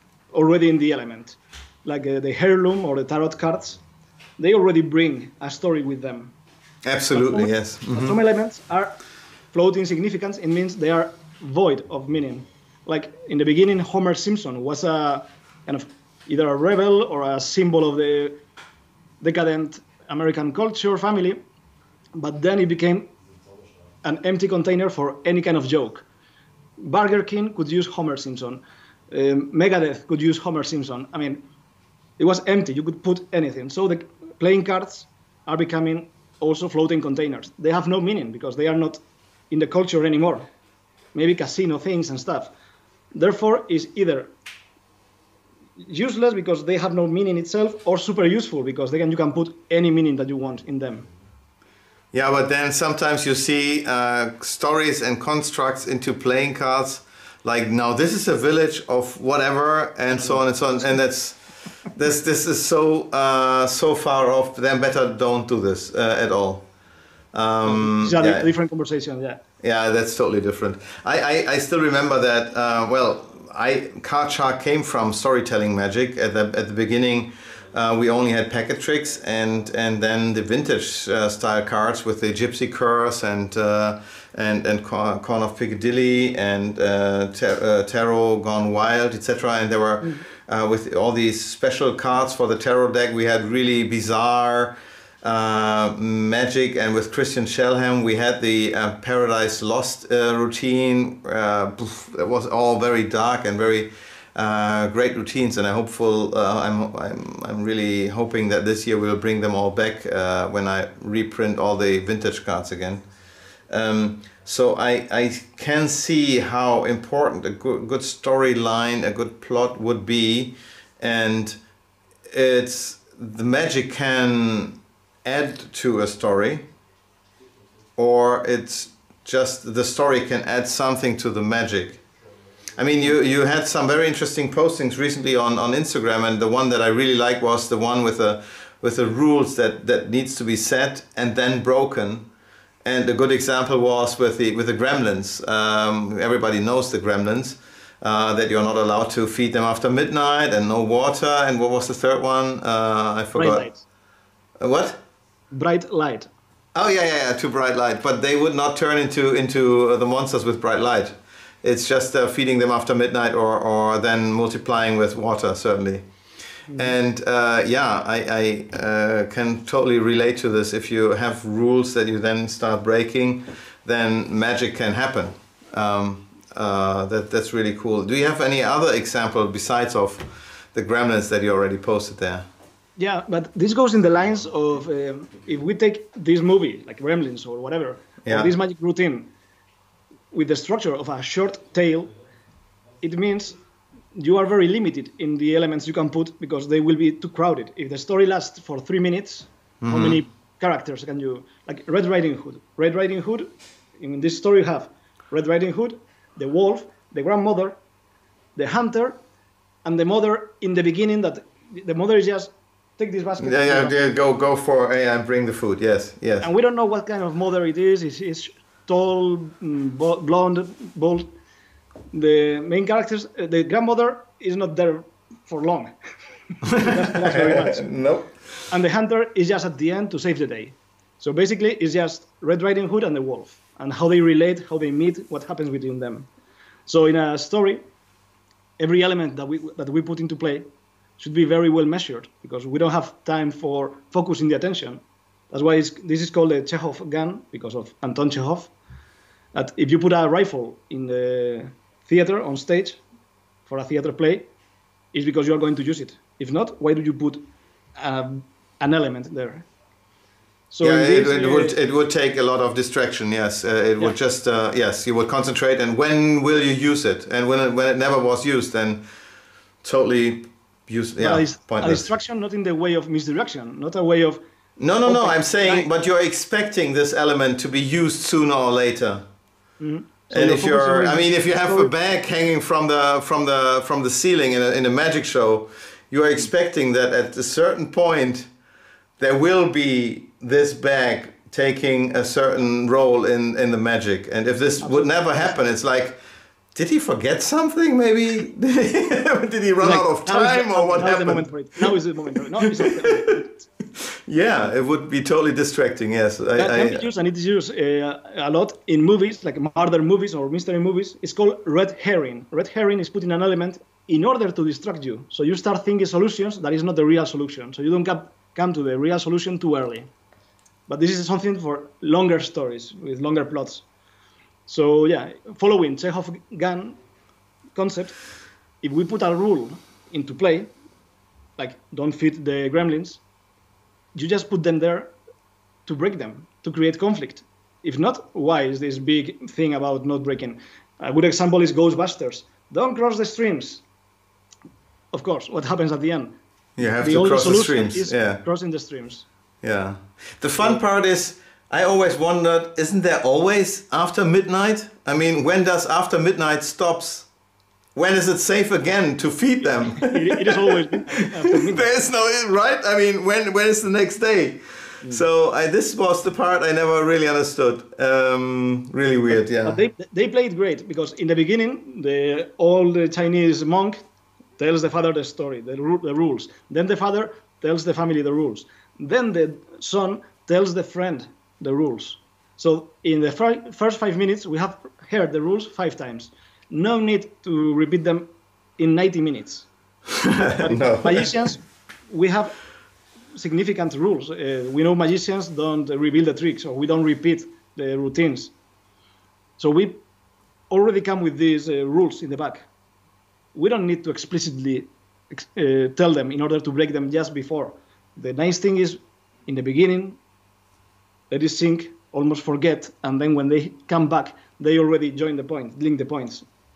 already in the element like uh, the heirloom or the tarot cards, they already bring a story with them. Absolutely, some, yes. Mm-hmm. Some elements are floating significance. It means they are void of meaning. Like in the beginning, Homer Simpson was a kind of either a rebel or a symbol of the decadent American culture family, but then it became an empty container for any kind of joke. Burger King could use Homer Simpson. Um, Megadeth could use Homer Simpson. I mean, it was empty. You could put anything. So the playing cards are becoming also floating containers. They have no meaning because they are not in the culture anymore. Maybe casino things and stuff. Therefore, is either useless because they have no meaning itself, or super useful because you can put any meaning that you want in them. Yeah, but then sometimes you see uh, stories and constructs into playing cards, like now this is a village of whatever, and so on and so on, and that's this this is so uh, so far off. Then better don't do this uh, at all. Um, it's a yeah. different conversation. Yeah. Yeah, that's totally different. I I, I still remember that. Uh, well, I Card Shark came from storytelling magic at the at the beginning. Uh, we only had packet tricks and and then the vintage uh, style cards with the gypsy curse and uh, and and corn of Piccadilly and uh, uh, tarot gone wild etc. And there were. Mm uh, with all these special cards for the tarot deck. We had really bizarre uh, magic, and with Christian Shelham, we had the uh, Paradise Lost uh, routine. Uh, it was all very dark and very uh, great routines, and I'm hopeful. Uh, I'm, I'm I'm really hoping that this year we'll bring them all back uh, when I reprint all the vintage cards again. Um, so I, I can see how important a good, good storyline, a good plot would be, and it's the magic can add to a story, or it's just the story can add something to the magic. I mean, you, you had some very interesting postings recently on, on Instagram, and the one that I really liked was the one with the with the rules that, that needs to be set and then broken and a good example was with the with the gremlins. Um, everybody knows the gremlins. Uh, that you're not allowed to feed them after midnight and no water. And what was the third one? Uh, I forgot. Bright light. Uh, what? Bright light. Oh yeah, yeah, yeah, too bright light. But they would not turn into into the monsters with bright light. It's just uh, feeding them after midnight or or then multiplying with water certainly. And uh, yeah, I, I uh, can totally relate to this. If you have rules that you then start breaking, then magic can happen. Um, uh, that that's really cool. Do you have any other example besides of the gremlins that you already posted there? Yeah, but this goes in the lines of um, if we take this movie, like Gremlins or whatever, Yeah. or this magic routine, with the structure of a short tale, it means you are very limited in the elements you can put because they will be too crowded. If the story lasts for three minutes, how mm-hmm. many characters can you like Red Riding Hood? Red Riding Hood, in this story you have Red Riding Hood, the wolf, the grandmother, the hunter, and the mother in the beginning that the mother is just take this basket. Yeah, yeah, yeah go go for yeah, and bring the food. Yes, yes. And we don't know what kind of mother it is. Is is tall, mm, blonde, bald. The main characters, uh, the grandmother is not there for long. That's- that's very much. nope. And the hunter is just at the end to save the day. So basically, it's just Red Riding Hood and the wolf, and how they relate, how they meet, what happens between them. So in a story, every element that we that we put into play should be very well measured because we don't have time for focusing the attention. That's why it's, this is called the Chekhov gun because of Anton Chekhov. That if you put a rifle in the theater on stage for a theater play, it's because you are going to use it. If not, why do you put um, an element there? So yeah, in it, it uh, would it would take a lot of distraction. Yes, uh, it would just uh, yes, you would concentrate. And when will you use it? And when it, when it never was used, then totally use yeah a distraction, not in the way of misdirection, not a way of No, no, no. Okay, I'm saying, but you're expecting this element to be used sooner or later. Mm-hmm. So and if you're, I mean, if you have a bag hanging from the from the from the ceiling in a, in a magic show, you are expecting that at a certain point there will be this bag taking a certain role in in the magic. And if this would never happen, it's like. Did he forget something? Maybe did he run like, out of now is time, or what now is the moment for it. Now is the moment for it. No, it's okay. Yeah, it would be totally distracting. Yes, I, that I, can be used and it is used uh, a lot in movies like murder movies or mystery movies it's called red herring red herring is putting an element in order to distract you so you start thinking solutions that is not the real solution so you don't come, come to the real solution too early but this is something for longer stories with longer plots so yeah following chekhov gun concept if we put a rule into play like don't feed the gremlins you just put them there to break them, to create conflict. If not, why is this big thing about not breaking? A good example is Ghostbusters. Don't cross the streams. Of course, what happens at the end? you have the to cross the streams. is Yeah. crossing the streams. Yeah. The fun part is, I always wondered, isn't there always after midnight? I mean, when does after midnight stops? When is it safe again to feed them? It, is always there is no right. I mean, when when is the next day? Hmm. So I, this was the part I never really understood. Um, really weird. Yeah. But they, they played great because in the beginning, the old Chinese monk tells the father the story, the, the rules. Then the father tells the family the rules. Then the son tells the friend the rules. So in the fir- first five minutes, we have heard the rules five times. No need to repeat them in 90 minutes. no. Magicians, we have significant rules. Uh, we know magicians don't reveal the tricks or we don't repeat the routines. So we already come with these uh, rules in the back. We don't need to explicitly uh, tell them in order to break them just before. The nice thing is, in the beginning, let it sink, almost forget, and then when they come back, they already join the point, link the points.